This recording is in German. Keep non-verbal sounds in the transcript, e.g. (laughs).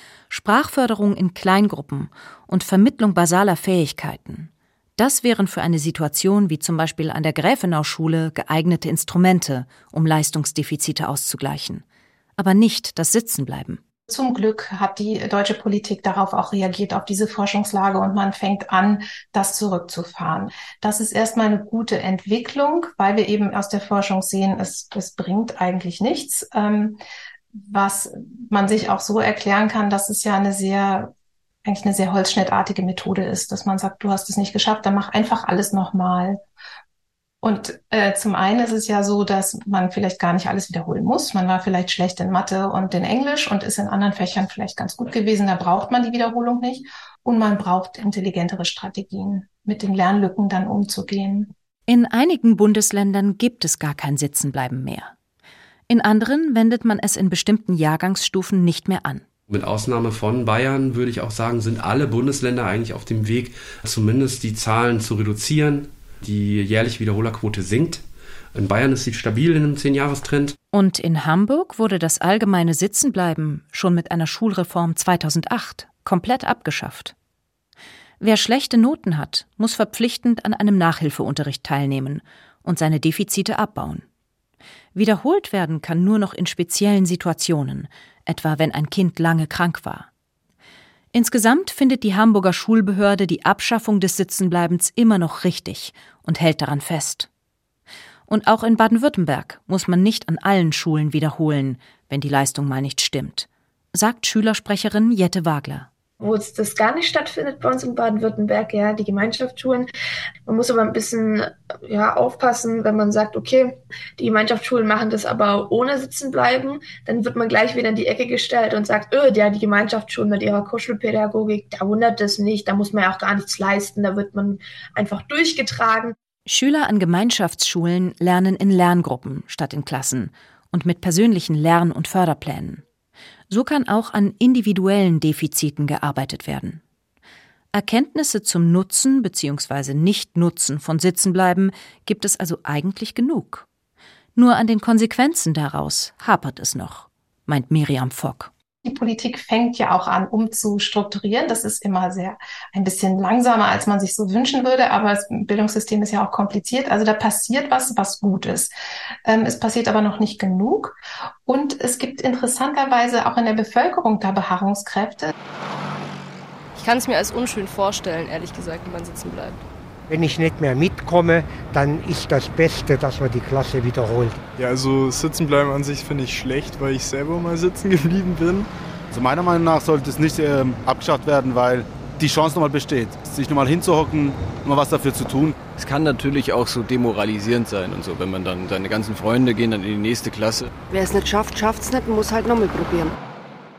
Sprachförderung in Kleingruppen und Vermittlung basaler Fähigkeiten. Das wären für eine Situation wie zum Beispiel an der Gräfenau-Schule geeignete Instrumente, um Leistungsdefizite auszugleichen. Aber nicht das Sitzenbleiben. Zum Glück hat die deutsche Politik darauf auch reagiert, auf diese Forschungslage und man fängt an, das zurückzufahren. Das ist erstmal eine gute Entwicklung, weil wir eben aus der Forschung sehen, es, es bringt eigentlich nichts. Ähm, was man sich auch so erklären kann, dass es ja eine sehr eigentlich eine sehr holzschnittartige Methode ist, dass man sagt, du hast es nicht geschafft, dann mach einfach alles nochmal. Und äh, zum einen ist es ja so, dass man vielleicht gar nicht alles wiederholen muss. Man war vielleicht schlecht in Mathe und in Englisch und ist in anderen Fächern vielleicht ganz gut gewesen. Da braucht man die Wiederholung nicht. Und man braucht intelligentere Strategien, mit den Lernlücken dann umzugehen. In einigen Bundesländern gibt es gar kein Sitzenbleiben mehr. In anderen wendet man es in bestimmten Jahrgangsstufen nicht mehr an. Mit Ausnahme von Bayern würde ich auch sagen, sind alle Bundesländer eigentlich auf dem Weg, zumindest die Zahlen zu reduzieren. Die jährliche Wiederholerquote sinkt. In Bayern ist sie stabil in einem Zehnjahrestrend. Und in Hamburg wurde das allgemeine Sitzenbleiben schon mit einer Schulreform 2008 komplett abgeschafft. Wer schlechte Noten hat, muss verpflichtend an einem Nachhilfeunterricht teilnehmen und seine Defizite abbauen. Wiederholt werden kann nur noch in speziellen Situationen, etwa wenn ein Kind lange krank war. Insgesamt findet die Hamburger Schulbehörde die Abschaffung des Sitzenbleibens immer noch richtig und hält daran fest. Und auch in Baden-Württemberg muss man nicht an allen Schulen wiederholen, wenn die Leistung mal nicht stimmt, sagt Schülersprecherin Jette Wagler wo es das gar nicht stattfindet bei uns in Baden-Württemberg, ja, die Gemeinschaftsschulen. Man muss aber ein bisschen ja, aufpassen, wenn man sagt, okay, die Gemeinschaftsschulen machen das aber ohne Sitzen bleiben, dann wird man gleich wieder in die Ecke gestellt und sagt, öh, ja, die Gemeinschaftsschulen mit ihrer Kuschelpädagogik, da wundert es nicht, da muss man ja auch gar nichts leisten, da wird man einfach durchgetragen. Schüler an Gemeinschaftsschulen lernen in Lerngruppen statt in Klassen und mit persönlichen Lern- und Förderplänen. So kann auch an individuellen Defiziten gearbeitet werden. Erkenntnisse zum Nutzen bzw. Nichtnutzen von Sitzenbleiben gibt es also eigentlich genug. Nur an den Konsequenzen daraus hapert es noch, meint Miriam Fock. Die Politik fängt ja auch an, umzustrukturieren. Das ist immer sehr ein bisschen langsamer, als man sich so wünschen würde, aber das Bildungssystem ist ja auch kompliziert. Also da passiert was, was gut ist. Ähm, es passiert aber noch nicht genug. Und es gibt interessanterweise auch in der Bevölkerung da Beharrungskräfte. Ich kann es mir als unschön vorstellen, ehrlich gesagt, wenn man sitzen bleibt. Wenn ich nicht mehr mitkomme, dann ist das Beste, dass man die Klasse wiederholt. Ja, also sitzen bleiben an sich finde ich schlecht, weil ich selber mal sitzen (laughs) geblieben bin. Also meiner Meinung nach sollte es nicht äh, abgeschafft werden, weil die Chance nochmal besteht, sich nochmal hinzuhocken, mal was dafür zu tun. Es kann natürlich auch so demoralisierend sein und so, wenn man dann seine ganzen Freunde gehen dann in die nächste Klasse. Wer es nicht schafft, schafft es nicht und muss halt nochmal probieren.